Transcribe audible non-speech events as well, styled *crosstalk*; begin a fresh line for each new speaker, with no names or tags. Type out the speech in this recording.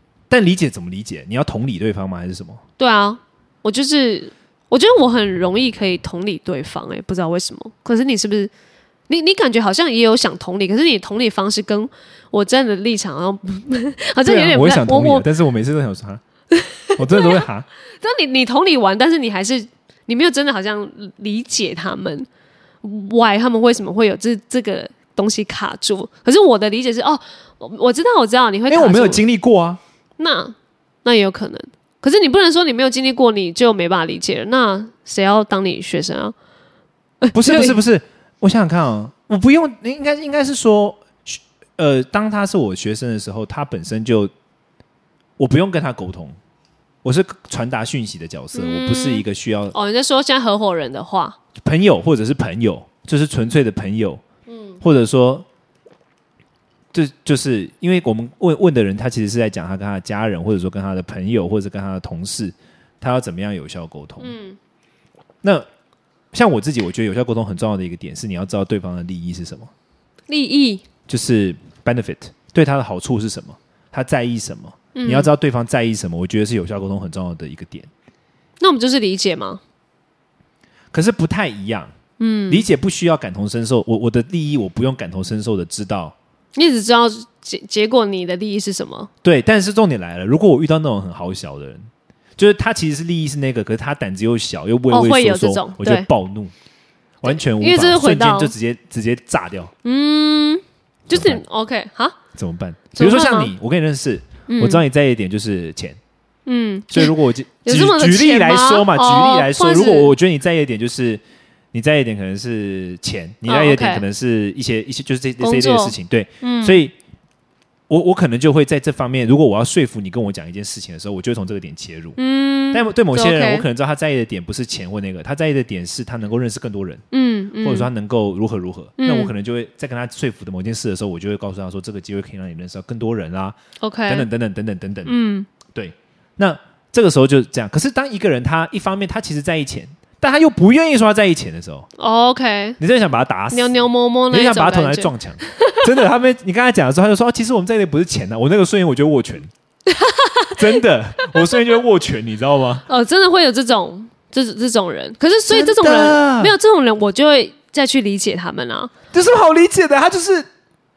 但理解怎么理解？你要同理对方吗？还是什么？
对啊，我就是我觉得我很容易可以同理对方、欸，不知道为什么。可是你是不是你你感觉好像也有想同理，可是你同理方式跟我站的立场好像不 *laughs* 好像
对
有点
啊，
不
我也
太、
想
我
同理啊
我，
但是我每次都想说哈，我真的都会哈。
但你你同理完，但是你还是你没有真的好像理解他们，why 他们为什么会有这这个东西卡住？可是我的理解是，哦，我我知道我知道你会
因
卡
为
住，
我没有经历过啊，
那那也有可能。可是你不能说你没有经历过，你就没办法理解了。那谁要当你学生啊？
不是
就
不是不是，我想想看啊，我不用，应该应该是说，呃，当他是我学生的时候，他本身就我不用跟他沟通，我是传达讯息的角色，我不是一个需要
哦，你在说现在合伙人的话，
朋友或者是朋友，就是纯粹的朋友，嗯，或者说。就就是因为我们问问的人，他其实是在讲他跟他的家人，或者说跟他的朋友，或者是跟他的同事，他要怎么样有效沟通。
嗯，
那像我自己，我觉得有效沟通很重要的一个点是，你要知道对方的利益是什么，
利益，
就是 benefit 对他的好处是什么，他在意什么。你要知道对方在意什么，我觉得是有效沟通很重要的一个点。
那我们就是理解嘛。
可是不太一样，嗯，理解不需要感同身受。我我的利益我不用感同身受的知道，
你只知道结结果你的利益是什么，
对。但是重点来了，如果我遇到那种很好小的人，就是他其实是利益是那个，可是他胆子又小又畏
哦会
畏
有
缩
这
缩，
种
我就
对
暴怒，完全无
因为这是
法，
回
瞬间
到
就直接直接炸掉。
嗯就
怎么
是
办
OK 哈，
怎么办？比
怎
如
么
说
办
像
吗
你，我跟你认识，我知道你在意的点就是钱，
嗯，
所以如果我举
有这么
举
的
举例
钱
来
吗
说嘛，举
哦
例来说，
或者
如
是
果我觉得你在意的点就是你在意的点可能是钱，你在意的点
哦 OK
可能是一些一些就是这这这
工
一类的
作
事情，对，
嗯
所以。我我可能就会在这方面，如果我要说服你跟我讲一件事情的时候，我就会从这个点切入。
嗯
但对某些人，
OK
我可能知道他在意的点不是钱或那个，他在意的点是他能够认识更多人。
嗯，嗯
或者说他能够如何如何，
嗯
那我可能就会在跟他说服的某件事的时候，我就会告诉他说，这个机会可以让你认识到更多人啦、
OK，
等等等等等等等等。
嗯，
那这个时候就是这样。可是当一个人他一方面他其实在意钱，但他又不愿意说他在意钱的时候，
哦 OK，
你真的想把他打死，
扭扭摸摸
你
那
就
一
想
种
把他头拿
感
来
觉，
撞墙。真的，他们你刚才讲的时候，他就说、哦其实我们在意的不是钱呐、我那个瞬间我就 *laughs* 握拳，真的，我瞬间就会握拳，你知道吗？
哦，真的会有这种这这种人，可是所以这种
真
人
的
没有这种人，我就会再去理解他们啊。
*laughs* 这是好理解的，他就是